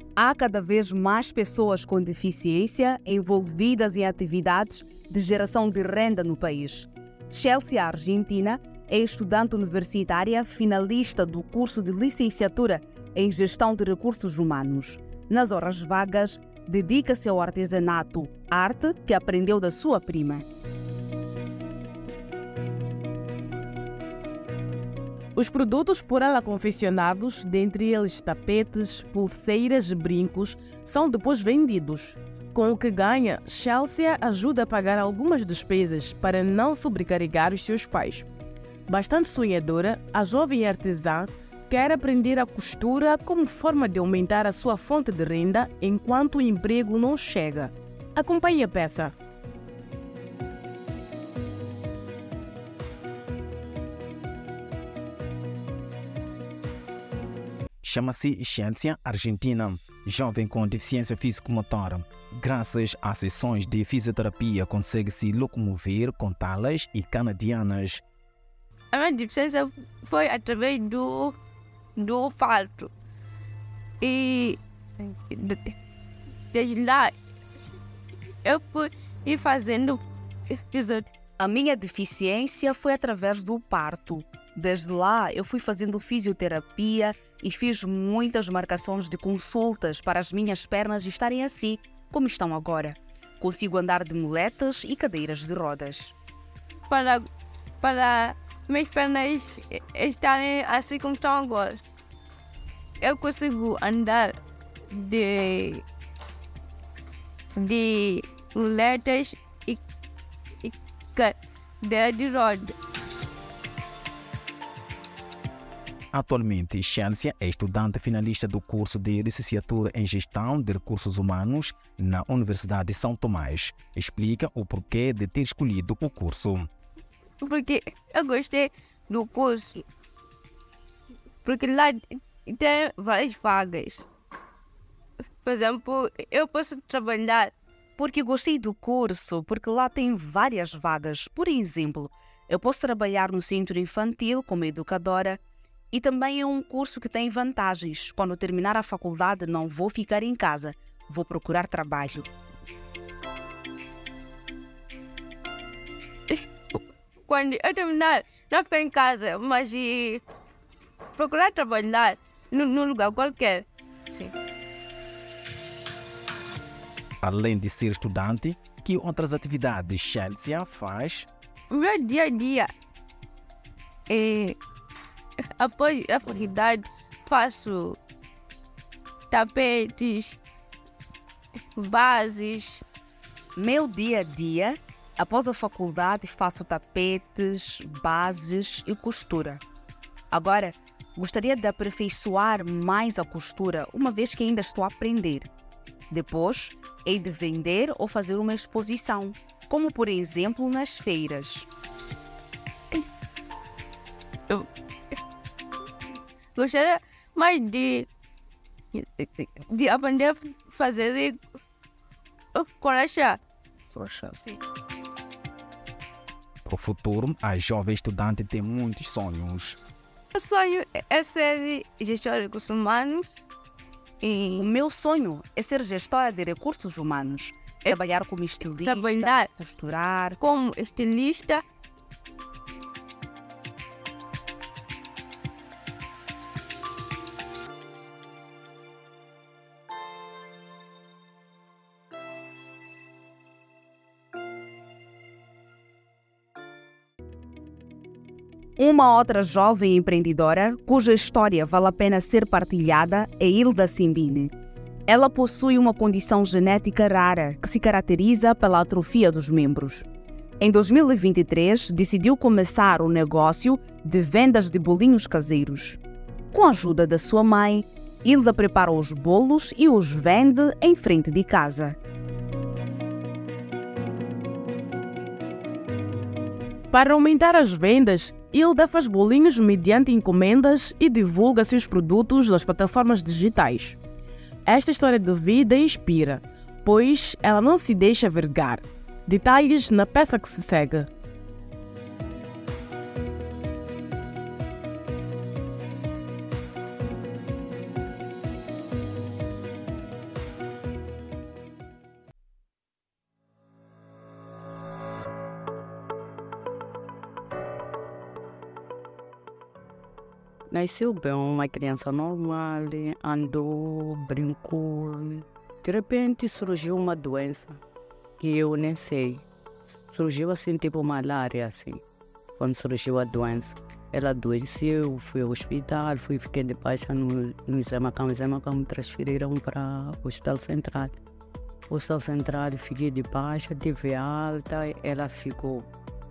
Há cada vez mais pessoas com deficiência envolvidas em atividades de geração de renda no país. Chelsea Argentina é estudante universitária finalista do curso de licenciatura em Gestão de Recursos Humanos. Nas horas vagas, dedica-se ao artesanato, arte que aprendeu da sua prima. Os produtos por ela confeccionados, dentre eles tapetes, pulseiras e brincos, são depois vendidos. Com o que ganha, Chelsea ajuda a pagar algumas despesas para não sobrecarregar os seus pais. Bastante sonhadora, a jovem artesã quer aprender a costura como forma de aumentar a sua fonte de renda enquanto o emprego não chega. Acompanhe a peça. Chama-se Ciência Argentina, jovem com deficiência físico-motora. Graças a sessões de fisioterapia, consegue se locomover com talas e canadianas. A minha deficiência foi através do, do parto. E desde lá eu fui ir fazendo fisioterapia. A minha deficiência foi através do parto. Desde lá, eu fui fazendo fisioterapia e fiz muitas marcações de consultas para as minhas pernas estarem assim como estão agora. Consigo andar de muletas e cadeiras de rodas. Para, para minhas pernas estarem assim como estão agora. Eu consigo andar de, de muletas e, e cadeira de rodas. Atualmente, Chelsea é estudante finalista do curso de licenciatura em Gestão de Recursos Humanos na Universidade de São Tomás. Explica o porquê de ter escolhido o curso. Porque eu gostei do curso. Porque lá tem várias vagas. Por exemplo, eu posso trabalhar. Porque gostei do curso, porque lá tem várias vagas. Por exemplo, eu posso trabalhar no centro infantil como educadora e também é um curso que tem vantagens. Quando terminar a faculdade, não vou ficar em casa, vou procurar trabalho. Quando eu terminar, não ficar em casa, mas procurar trabalhar num lugar qualquer. Sim. Além de ser estudante, que outras atividades Chelsea faz? O meu dia a dia é após a faculdade faço tapetes, bases. Meu dia a dia, após a faculdade, faço tapetes, bases e costura. Agora, gostaria de aperfeiçoar mais a costura, uma vez que ainda estou a aprender. Depois, hei de vender ou fazer uma exposição, como por exemplo nas feiras. Gostaria mais de, de aprender a fazer crochê. Crochê. Sim. Para o futuro, a jovem estudante tem muitos sonhos. O sonho é ser gestora de recursos humanos. E... O meu sonho é ser gestora de recursos humanos. É trabalhar como estilista, trabalhar costurar. Como estilista Uma outra jovem empreendedora, cuja história vale a pena ser partilhada, é Hilda Simbini. Ela possui uma condição genética rara que se caracteriza pela atrofia dos membros. Em 2023, decidiu começar o negócio de vendas de bolinhos caseiros. Com a ajuda da sua mãe, Hilda prepara os bolos e os vende em frente de casa. Para aumentar as vendas, Hilda faz bolinhos mediante encomendas e divulga seus produtos nas plataformas digitais. Esta história de vida inspira, pois ela não se deixa vergar. Detalhes na peça que se segue. Nasceu bem, uma criança normal, andou, brincou. De repente surgiu uma doença que eu nem sei. Surgiu assim, tipo malária, assim. Quando surgiu a doença. Ela adoeceu, fui ao hospital, fui, fiquei de baixa no, no Zemacão. O Zemacão me transferiram para o Hospital Central. O Hospital Central, fiquei de baixa, tive alta, ela ficou